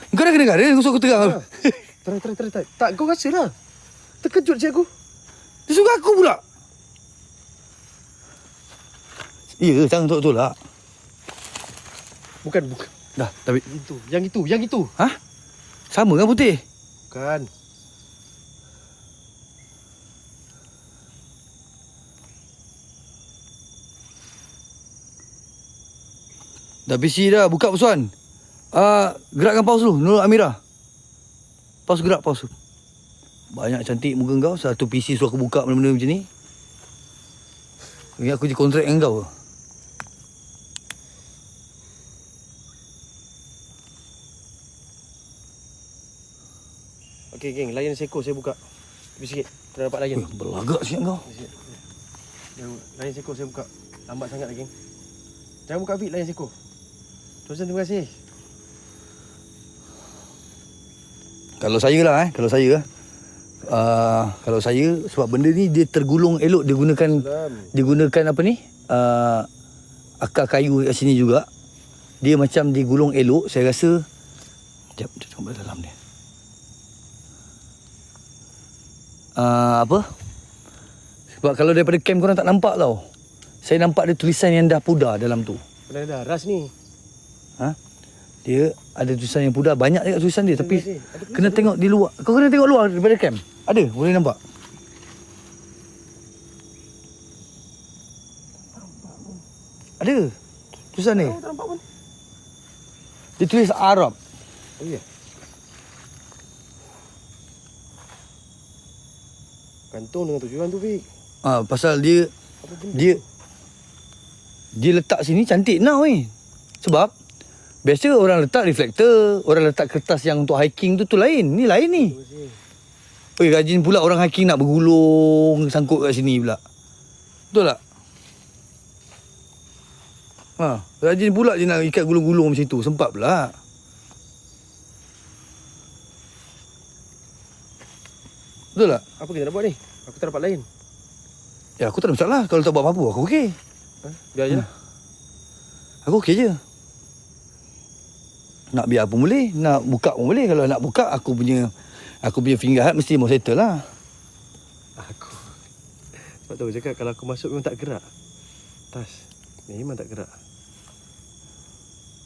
Kau dah kena Kau suruh aku tegang Ha. Try, try, try, try. Tak, kau rasa lah. Terkejut aku. Dia suruh aku pula Ya jangan tu tolak Bukan, bukan. Dah tapi Itu, yang itu, yang itu. Ha? Sama kan putih? Bukan. Dah PC dah. Buka Pusuan. Uh, gerakkan pause dulu. Nurul Amira. Pause gerak, pause. Banyak cantik muka kau. Satu PC suruh aku buka benda-benda macam ni. Ingat aku je kontrak dengan kau ke? Okey geng, layan seko saya buka. Tepi sikit. Kita dapat layan. Eh, berlagak sikit kau. Layan seko saya buka. Lambat sangat geng. Jangan buka feed layan seko. Tuan terima kasih. Kalau saya lah eh, kalau saya uh, kalau saya sebab benda ni dia tergulung elok dia gunakan dia gunakan apa ni? Uh, akar kayu kat sini juga. Dia macam digulung elok, saya rasa Sekejap, dia tengok dalam dia. Uh, apa? Sebab kalau daripada camp korang tak nampak tau. Saya nampak ada tulisan yang dah pudar dalam tu. Mana dah ras ni. Ha? Dia ada tulisan yang pudar. Banyak dekat tulisan dia. Tapi kena tengok di luar. Kau kena tengok luar daripada camp. Ada? Boleh nampak? Ada. Tulisan ni. Dia tulis Arab. Oh ya. Kantong dengan tujuan tu Fik. Ah, pasal dia dia dia letak sini cantik now ni. Sebab biasa orang letak reflektor, orang letak kertas yang untuk hiking tu tu lain. Ni lain ni. Oi, rajin pula orang hiking nak bergulung sangkut kat sini pula. Betul tak? Ha, rajin pula dia nak ikat gulung-gulung macam tu. Sempat pula. Betul tak? Apa kita nak buat ni? Aku tak dapat lain. Ya, aku tak ada masalah. Kalau tak buat apa-apa, aku okey. Ha? Biar je lah. Aku okey je. Nak biar pun boleh, nak buka pun boleh. Kalau nak buka, aku punya aku punya finger heart mesti mau settle lah. Aku. Sebab tu aku cakap kalau aku masuk memang tak gerak. Tas. Memang tak gerak.